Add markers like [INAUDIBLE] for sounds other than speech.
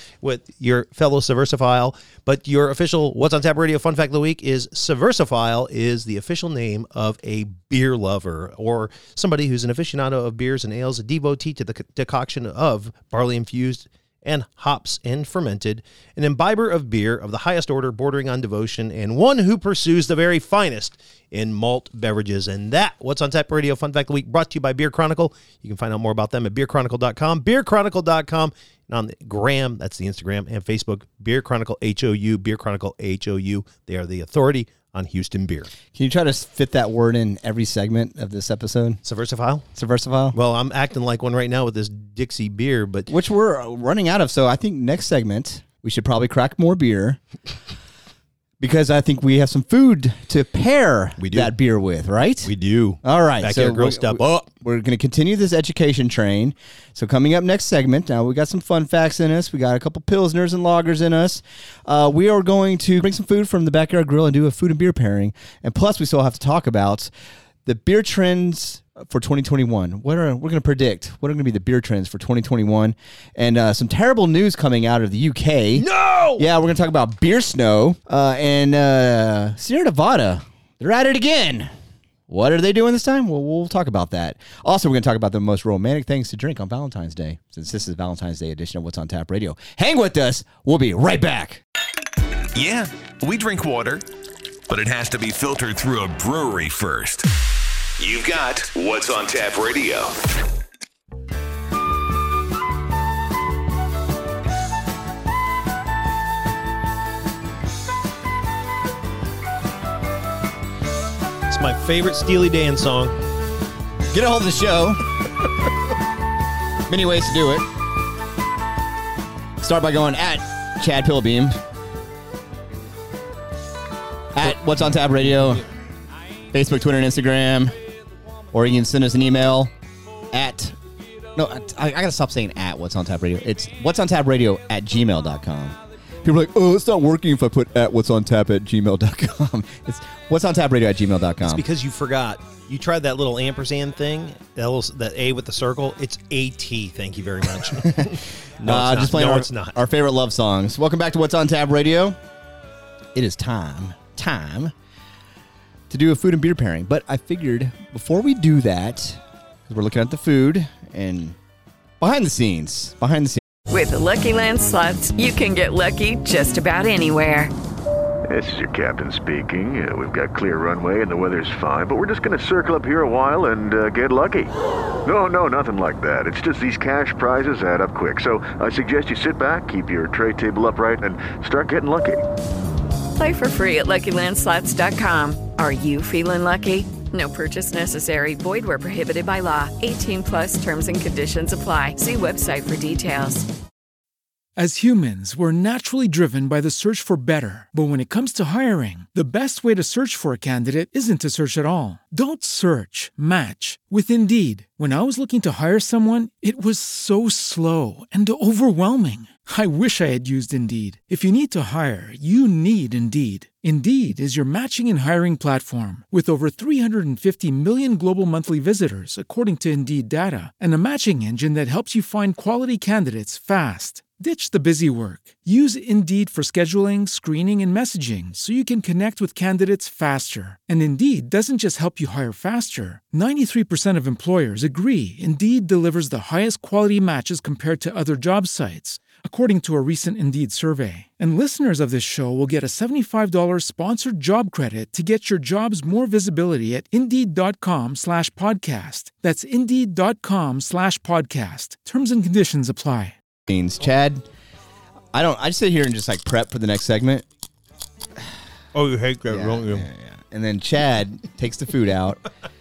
with your fellow subversophile. But your official What's on Tap Radio fun fact of the week is subversophile is the official name of a beer lover or somebody who's an aficionado of beers and ales, a devotee to the c- decoction of barley infused and hops and fermented, an imbiber of beer of the highest order, bordering on devotion, and one who pursues the very finest in malt beverages. And that, what's on tap radio, fun fact of the week, brought to you by Beer Chronicle. You can find out more about them at beerchronicle.com, beerchronicle.com, and on the gram, that's the Instagram and Facebook, Beer Chronicle HOU, Beer Chronicle HOU. They are the authority on Houston beer. Can you try to fit that word in every segment of this episode? Subversifile? Subversifile? Well, I'm acting like one right now with this Dixie beer, but Which we're running out of. So I think next segment, we should probably crack more beer. because I think we have some food to pair that beer with, right? We do. All right. Backyard Grill we're- step we're, up. We're going to continue this education train. So coming up next segment, now we got some fun facts in us. We got a couple pilsners and lagers in us. Uh, we are going to bring some food from the Backyard Grill and do a food and beer pairing. And plus, we still have to talk about the beer trends for 2021. What are we're going to predict? What are going to be the beer trends for 2021? And uh, some terrible news coming out of the UK. No. Yeah, we're going to talk about beer snow uh, and uh, Sierra Nevada. They're at it again. What are they doing this time? Well, we'll talk about that. Also, we're going to talk about the most romantic things to drink on Valentine's Day, since this is Valentine's Day edition of What's on Tap Radio. Hang with us. We'll be right back. Yeah, we drink water, but it has to be filtered through a brewery first. You've got What's on Tap Radio. It's my favorite Steely Dan song. Get a hold of the show. Many ways to do it. Start by going at Chad Pillbeam. At What's on Tap Radio. Facebook, Twitter, and Instagram. Or you can send us an email at no, I, I gotta stop saying at what's on tap radio. It's what's on tap radio at gmail.com. People are like, oh, it's not working if I put at what's on tap at gmail.com. [LAUGHS] It's what's on tap radio at It's gmail.com. because you forgot. You tried that little ampersand thing, that, little, that A with the circle. It's AT. Thank you [LAUGHS] very much. no, it's uh, not. just playing no, our, it's not. our favorite love songs. Welcome back to What's on Tab Radio. It is time, time to do a food and beer pairing. But I figured before we do that, because we're looking at the food and behind the scenes, behind the scenes. With the Lucky Land slots, you can get lucky just about anywhere. This is your captain speaking. Uh, we've got clear runway and the weather's fine, but we're just going to circle up here a while and uh, get lucky. No, no, nothing like that. It's just these cash prizes add up quick. So I suggest you sit back, keep your tray table upright, and start getting lucky. Play for free at LuckyLandSlots.com. Are you feeling lucky? No purchase necessary. Void where prohibited by law. 18 plus terms and conditions apply. See website for details. As humans, we're naturally driven by the search for better. But when it comes to hiring, the best way to search for a candidate isn't to search at all. Don't search, match with Indeed. When I was looking to hire someone, it was so slow and overwhelming. I wish I had used Indeed. If you need to hire, you need Indeed. Indeed is your matching and hiring platform with over 350 million global monthly visitors, according to Indeed data, and a matching engine that helps you find quality candidates fast. Ditch the busy work. Use Indeed for scheduling, screening, and messaging so you can connect with candidates faster. And Indeed doesn't just help you hire faster. 93% of employers agree Indeed delivers the highest quality matches compared to other job sites, according to a recent Indeed survey. And listeners of this show will get a $75 sponsored job credit to get your jobs more visibility at Indeed.com slash podcast. That's Indeed.com slash podcast. Terms and conditions apply. scenes. Chad, I don't. I just sit here and just like prep for the next segment. Oh, you hate that, yeah, yeah, yeah. And then Chad takes the food out.